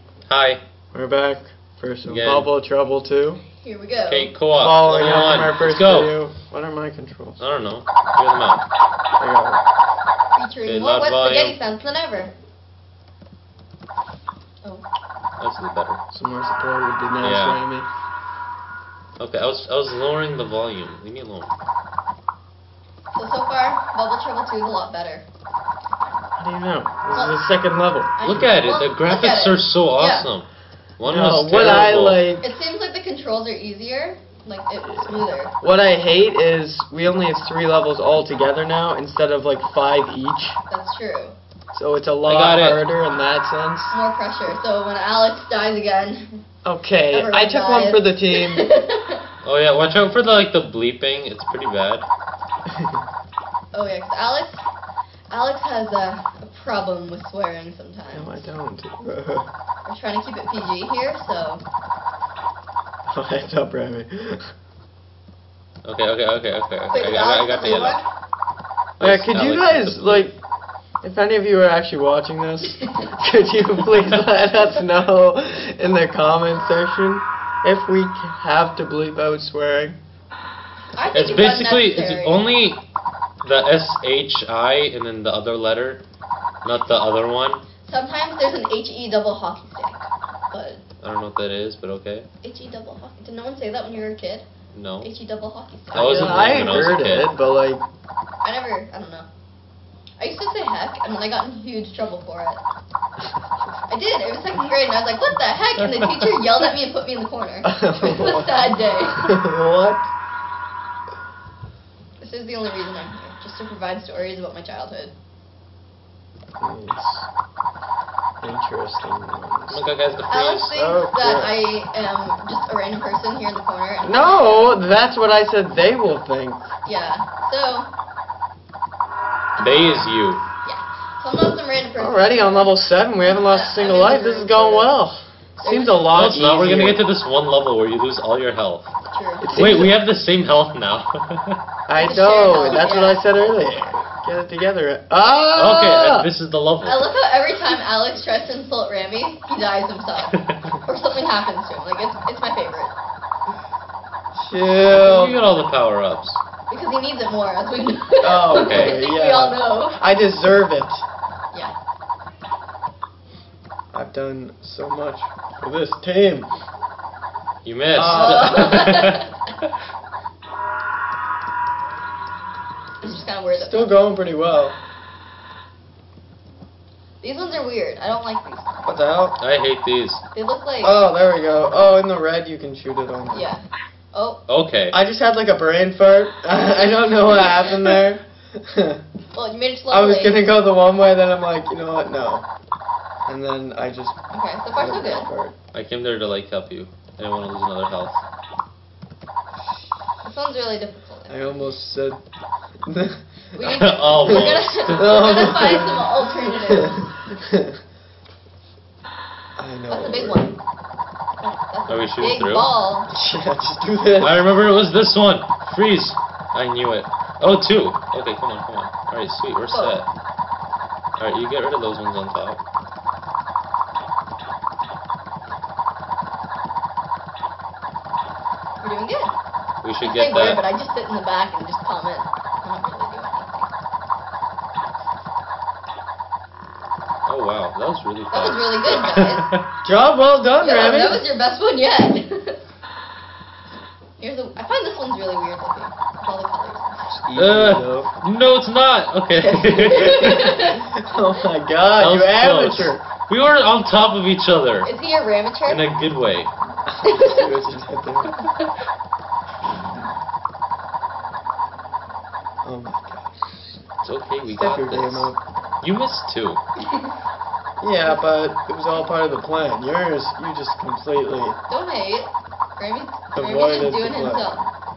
Hi. we're back for some Again. Bubble Trouble 2. Here we go. Okay, co-op. Following Level up one. from our first Let's go. video. What are my controls? I don't know. Figure them out. There you go. Featuring Okay, more loud wet volume. spaghetti sounds than ever. Oh. That's the better. Some more support with the nice Yeah. Rami. Okay, I was I was lowering the volume. Leave me alone. So, so far, Bubble Trouble 2 is a lot better. How do you know? This is the second level. I- Look at it. well, The graphics it. are so Yeah. awesome. One No, was what I like, It seems like the controls are easier. Like, it's smoother. what I hate is we only have three levels all together now instead of like five each. That's true. So it's a lot got it. harder in that sense. More pressure. So when Alex dies again, Okay, I took one for the team. Oh yeah, watch out for the like the bleeping. It's pretty bad. oh yeah, 'cause Alex, Alex has a, a problem with swearing sometimes. no. I don't. We're trying to keep it PG here, so oh, heads up, Rami. Okay, okay, okay, okay. okay. Wait, I, got, I got the the yellow. Yeah, Nice, could you guys like, if any of you are actually watching this, could you please let us know in the comment section if we have to bleep out swearing? I think It's basically it's only the S H I and then the other letter, not the other one. Sometimes there's an HE double hockey stick, but I don't know what that is, but okay. HE double hockey. Did no one say that when you were a kid? No. HE double hockey stick. I wasn't I born when I was a heard kid. it, but like, I never. I don't know. I used to say heck, and then I got in huge trouble for it. I did. It was second grade, and I was like, "What the heck?" And the teacher yelled at me and put me in the corner. It was a sad day. what? This is the only reason I'm here, just to provide stories about my childhood. It's interesting Oh ones. my god, guys, the Alex thinks Oh, that. I am just a random person here in the corner. No, that's what I said they will think. Yeah. So. They is you. Yeah. So I'm not some random person. Already on level 7, we haven't lost a single life. This is going well. Seems a No, lot it's not. We're gonna get to this one level where you lose all your health. True. Wait, we have the same health now. I know, that's what. I said earlier. Get it together. Ah! okay, uh, this is the level. I love how every time Alex tries to insult Rami, he dies himself. or something happens to him. Like, it's, it's my favorite. Chill. You Chill. got all the power ups. Because he needs it more, as we know. Oh, okay, I think yeah. we all know. I deserve it. Yeah. I've done so much for this team. You missed. Oh. I'm just kind of worried that Still going pretty well. these ones are weird. I don't like these. What the hell? I hate these. They look like Oh, there we go. Oh, in the red you can shoot it on. yeah. Oh, Okay. I just had like a brain fart. I don't know what happened there. well, you made it I was gonna go the one way, then I'm like, you know what? No. And then I just. Okay, so far so had a brain good. fart. I came there to like help you. I don't want to lose another health. This one's really difficult. I almost said. We need Almost. We're gonna, we're gonna find some alternatives. I know. That's a big one. That's Are a we shooting big through? ball. Yeah, just do this. I remember it was this one. Freeze. I knew it. Oh, two. Okay, come on, come on. All right, sweet. We're Whoa. set. All right, you get rid of those ones on top. We're good. We should I get say we're, but. I just sit in the back and just comment. I don't really do anything. Oh wow, that was really That fun. was really good, guys. Job well done, Yeah, Remy. that was your best one yet. Here's a, I find this one's really weird looking. With all the colors. Easy, Uh, though. no, it's not. Okay. oh my god, you was close. amateur. We were on top of each other Is he a ramateur? in a good way. See what you did there? Oh my god. It's okay, we Step got your game this. up. You missed two. Yeah, but it was all part of the plan. Yours, you just completely. Don't hate. Ramy's, Ramy's Avoided just doing the himself.